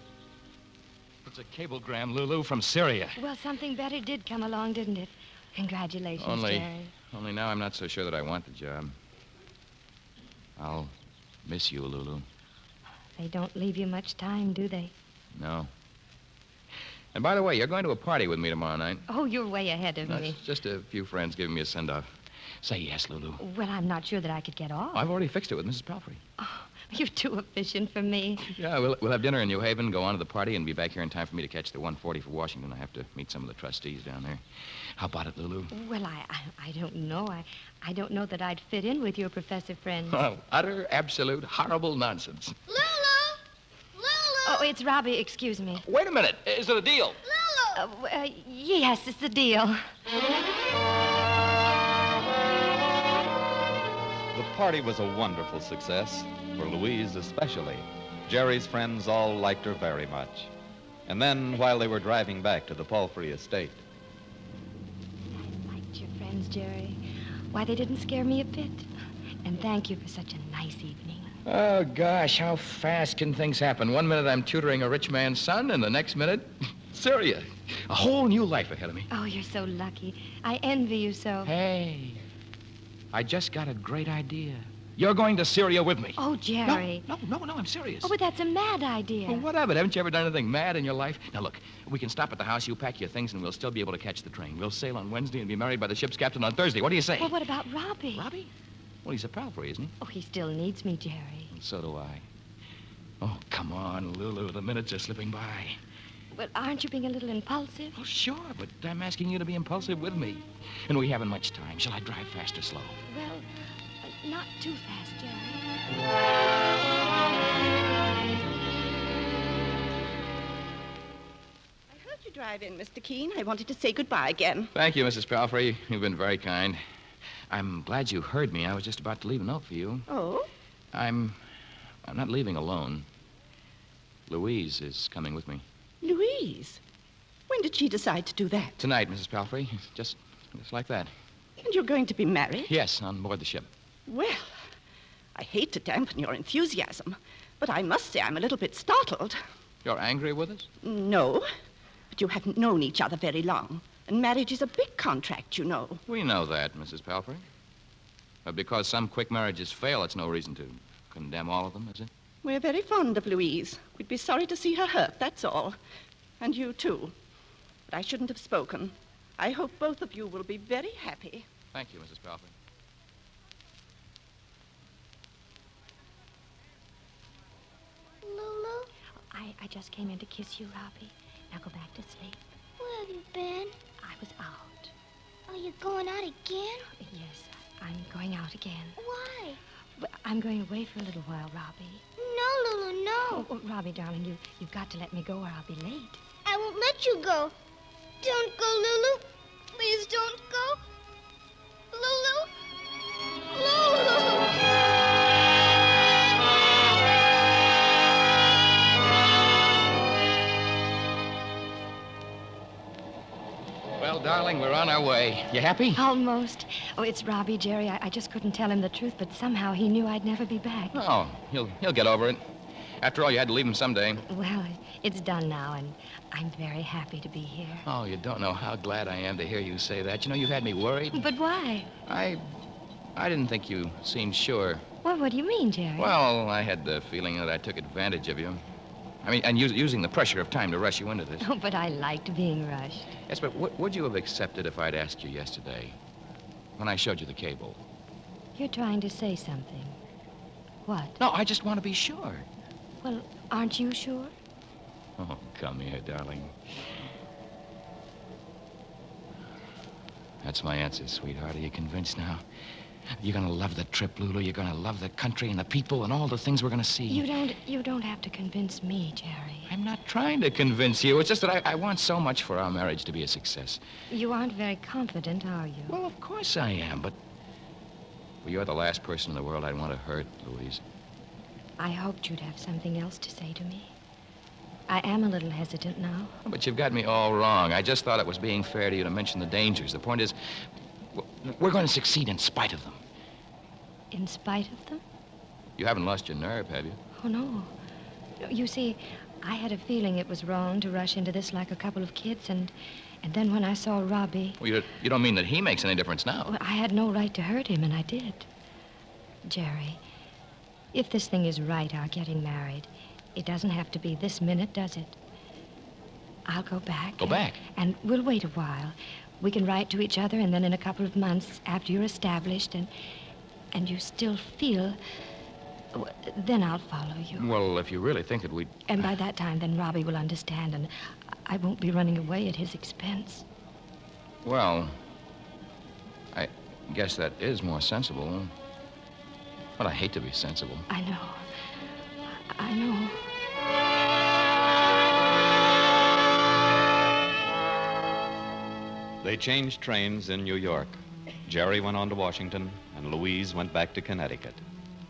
It's a cablegram, Lulu, from Syria. Well, something better did come along, didn't it? Congratulations, Only, Jerry. only now I'm not so sure that I want the job. I'll miss you, Lulu. They don't leave you much time, do they? No. And by the way, you're going to a party with me tomorrow night. Oh, you're way ahead of That's me. just a few friends giving me a send off. Say yes, Lulu. Well, I'm not sure that I could get off. Oh, I've already fixed it with Mrs. Palfrey. You're too efficient for me. Yeah, Uh, we'll, we'll have dinner in New Haven, go on to the party, and be back here in time for me to catch the 140 for Washington. I have to meet some of the trustees down there. How about it, Lulu? Well, I, I, I don't know. I, I don't know that I'd fit in with your professor friends. Oh, utter, absolute, horrible nonsense. Oh, it's Robbie. Excuse me. Wait a minute. Is it a deal? Uh, Oh. w- uh, yes, it's the deal. The party was a wonderful success, for Louise especially. Jerry's friends all liked her very much. And then, while they were driving back to the Palfrey estate, Liked your friends, Jerry. Why, they didn't scare me a bit. And thank you for such a nice evening. Oh, gosh, how fast can things happen? One minute I'm tutoring a rich man's son, and the next minute, Syria. A whole new life ahead of me. Oh, you're so lucky. I envy you so. Hey. I just got a great idea. You're going to Syria with me. Oh, Jerry. No, no, no, no I'm serious. Oh, but that's a mad idea. Well, what of it? Haven't you ever done anything mad in your life? Now, look, we can stop at the house, you pack your things, and we'll still be able to catch the train. We'll sail on Wednesday and be married by the ship's captain on Thursday. What do you say? Well, what about Robbie? Robbie? Well, he's a Palfrey, isn't he? Oh, he still needs me, Jerry. And so do I. Oh, come on, Lulu. The minutes are slipping by. Well, aren't you being a little impulsive? Oh, sure, but I'm asking you to be impulsive with me. And we haven't much time. Shall I drive fast or slow? Well, uh, not too fast, Jerry. I heard you drive in, Mr. Keene. I wanted to say goodbye again. Thank you, Mrs. Palfrey. You've been very kind. I'm glad you heard me. I was just about to leave a note for you. Oh? I'm. I'm not leaving alone. Louise is coming with me. Louise. When did she decide to do that? Tonight, Mrs. Palfrey. Just, just like that. And you're going to be married? Yes, on board the ship. Well, I hate to dampen your enthusiasm, but I must say I'm a little bit startled. You're angry with us? No, You haven't known each other very long, and marriage is a big contract, you know. We know that, Mrs. Palfrey. But because some quick marriages fail, it's no reason to condemn all of them, is it? We're very fond of Louise. We'd be sorry to see her hurt, that's all. And you, too. But I shouldn't have spoken. I hope both of you will be very happy. Thank you, Mrs. Palfrey. Lulu, I, I just came in to kiss you, Robbie. Now go back to sleep. where have you been? I was out. Are you going out again? Yes, I'm going out again. Why? But I'm going away for a little while, Robbie. No, Lulu, no. Oh, oh, Robbie, darling, you, you've got to let me go or I'll be late. I won't let you go. Don't go, Lulu. Please don't go. Lulu. Well, darling, we're on our way. You happy? Almost. Oh, it's Robbie, Jerry. I, I just couldn't tell him the truth, but somehow he knew I'd never be back. Oh, he'll, he'll get over it. After all, you had to leave him someday. Well, it's done now, and I'm very happy to be here. Oh, you don't know how glad I am to hear you say that. You know, you've had me worried. But why? I. I didn't think you seemed sure. Well, what do you mean, Jerry? Well, I had the feeling that I took advantage of you. I mean, and us- using the pressure of time to rush you into this. Oh, but I liked being rushed. Yes, but w- would you have accepted if I'd asked you yesterday when I showed you the cable? You're trying to say something. What? No, I just want to be sure. Well, aren't you sure? Oh, come here, darling. That's my answer, sweetheart. Are you convinced now? You're going to love the trip, Lulu. You're going to love the country and the people and all the things we're going to see. You don't you don't have to convince me, Jerry. I'm not trying to convince you. It's just that I, I want so much for our marriage to be a success. You aren't very confident, are you? Well, of course I am, but. Well, you're the last person in the world I'd want to hurt, Louise. I hoped you'd have something else to say to me. I am a little hesitant now. But you've got me all wrong. I just thought it was being fair to you to mention the dangers. The point is, w- we're going to succeed in spite of them. In spite of them? You haven't lost your nerve, have you? Oh, no. You see, I had a feeling it was wrong to rush into this like a couple of kids, and, and then when I saw Robbie, Well, you, you don't mean that he makes any difference now. well, Oh, I had no right to hurt him, and I did. Jerry, if this thing is right, our getting married, it doesn't have to be this minute, does it? I'll go back. Go and- back? And we'll wait a while. We can write to each other, and then in a couple of months, after you're established and and you still feel, w- then I'll follow you. Well, if you really think that we. And by that time, then Robbie will understand, and I won't be running away at his expense. Well, I guess that is more sensible. But I hate to be sensible. I know. I know. They changed trains in New York. Jerry went on to Washington, and Louise went back to Connecticut.